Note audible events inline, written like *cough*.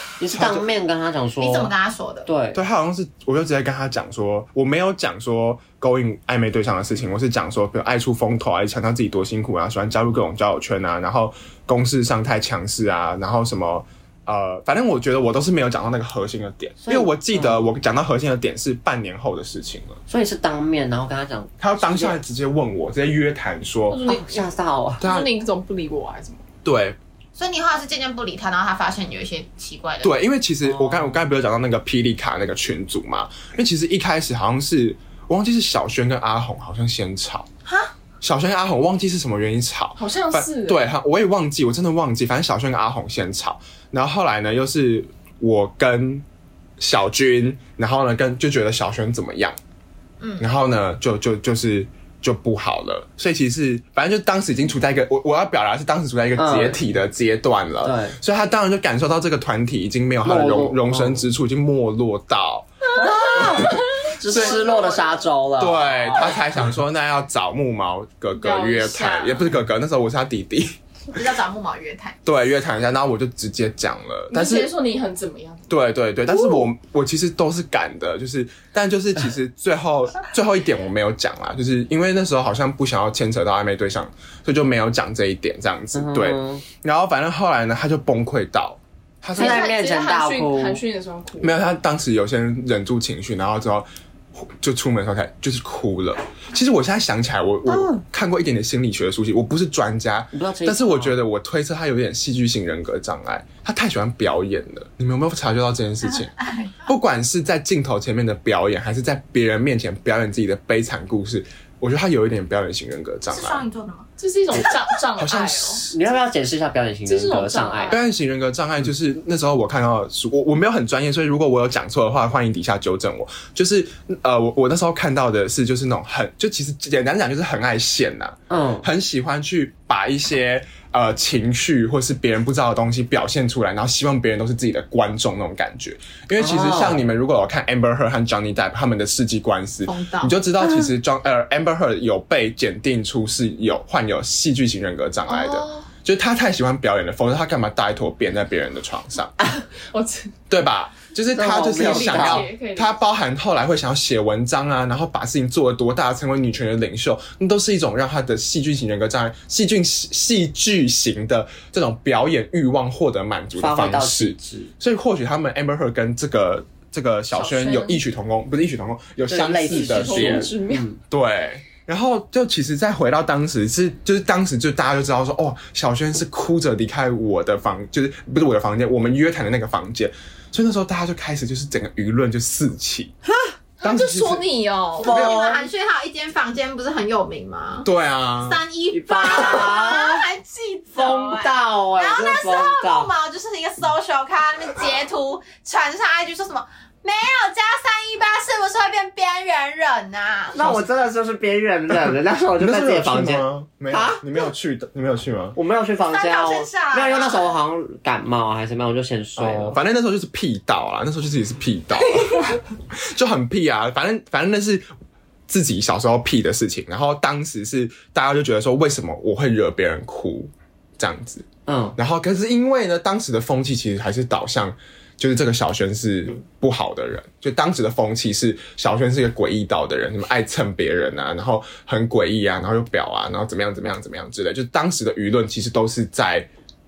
你是当面跟他讲说，你怎么跟他说的？对，对他好像是，我就直接跟他讲说，我没有讲说勾引暧昧对象的事情，我是讲说，比如爱出风头啊，强调自己多辛苦啊，喜欢加入各种交友圈啊，然后公事上太强势啊，然后什么呃，反正我觉得我都是没有讲到那个核心的点，因以为我记得我讲到核心的点是半年后的事情了。所以是当面，然后跟他讲，他当下直接问我，直接约谈我说，说哦你，吓到我，对我啊说，你怎么不理我啊还是什么？对，所以你后来是渐渐不理他，然后他发现有一些奇怪的，哦对，因为其实我刚、我刚才不是有讲到那个霹雳卡那个群组嘛？因为其实一开始好像是我忘记是小轩跟阿红好像先吵，哈，小轩跟阿红忘记是什么原因吵，好像反哦是，对，哈我也忘记，我真的忘记，反正小轩跟阿红先吵，然后后来呢又是我跟小军，然后呢跟就觉得小轩怎么样，嗯然后呢就就就是。就不好了，所以其实反正就当时已经处在一个我我要表达是当时处在一个嗯解体的阶段了，对，所以他当然就感受到这个团体已经没有他的没落容容身之处，已经没落到，是失落的沙洲了，对他才想说，那要找木毛哥哥聊一约下谈，也不是哥哥，那时候我是他弟弟，就要找木毛约谈。对，约谈一下，然后我就直接讲了，你但就直接是说你很怎么样？对对对，哦但是我我其实都是敢的，就是，但就是其实最后最后一点我没有讲啦，就是因为那时候好像不想要牵扯到暧昧对象，所以就没有讲这一点这样子，嗯，对，然后反正后来呢，他就崩溃到，他说他在面前大哭直接寒训寒训的时候哭，没有，他当时有些人忍住情绪，然后之后就出门的时候才就是哭了。其实我现在想起来，我我看过一点点心理学的书籍，我不是专家嗯你不知道这一，但是我觉得我推测他有点戏剧性人格障碍，他太喜欢表演了。你们有没有察觉到这件 *laughs* 事情？哎不管是在镜头前面的表演，还是在别人面前表演自己的悲惨故事，我觉得他有一点表演型人格障是双哦碍。鱼座的吗？这是一种障障 *laughs* 好碍像哦。是你要不要解释一下表演型人格障碍这是种障碍？表演型人格障碍就是那时候我看到的书，我我没有很专业，所以如果我有讲错的话，欢迎底下纠正我。就是呃，我我那时候看到的是就是那种很就其实简单讲就是很爱现呐、嗯，很喜欢去把一些呃情绪或是别人不知道的东西表现出来，然后希望别人都是自己的观众那种感觉。因为其实哦像你们如果有看 Amber Heard 和 Johnny Depp 他们的世纪官司疯到，你就知道其实 John 呃 Amber Heard 有被检定出是有患有戏剧型人格障碍的。哦就是他太喜欢表演了，否则他干嘛搭一坨便在别人的床上，我知对吧？就是他就是想要可以理解可以理，解他包含后来会想要写文章啊，然后把事情做得多大，成为女权的领袖，那都是一种让他的戏剧型人格障碍、戏剧戏剧型的这种表演欲望获得满足发的挥到方极式。致，所以或许他们 Amber Heard 跟这个这个小小轩轩有异曲同工，不是异曲同工，有对相类似似的之处点同。之妙。对，然后就其实再回到当时是，就是当时就大家就知道说，哦，小轩是哭着离开我的房，就是不是我的房间，我们约谈的那个房间，所以那时候大家就开始就是整个舆论就四起， *laughs* 他当就时其实说你哦，不是你们韩炫浩一间房间不是很有名吗？对啊，三一八， 118还记得疯欸到哎、然后真的那时疯候木到，毛就是一个 social 咖，那边截图传上 IG 说什么没有加三一八是不是会变边缘人啊呐、那我真的就是边缘人了。那时候我你就那在时自候己的 *laughs* 有去房间，吗？没有啊，你没有去的，你没有去吗？我没有去房间三啊，条线下来我没有，因为那时候我好像感冒啊还是什么，我就先睡哦了。，反正那时候就是屁道啊啦，那时候就是也是屁道 *laughs* 啊，就很屁啊。反正反正那是自己小时候屁的事情，然后当时是大家就觉得说，为什么我会惹别人哭这样子？嗯，然后可是因为呢，当时的风气其实还是导向。就是这个小轩是不好的人，就当时的风气是小轩是一个诡异到的人，什么爱蹭别人啊， *laughs* 然后很诡异啊，然后又婊啊，然后怎么样怎么样怎么样之类，就当时的舆论其实都是在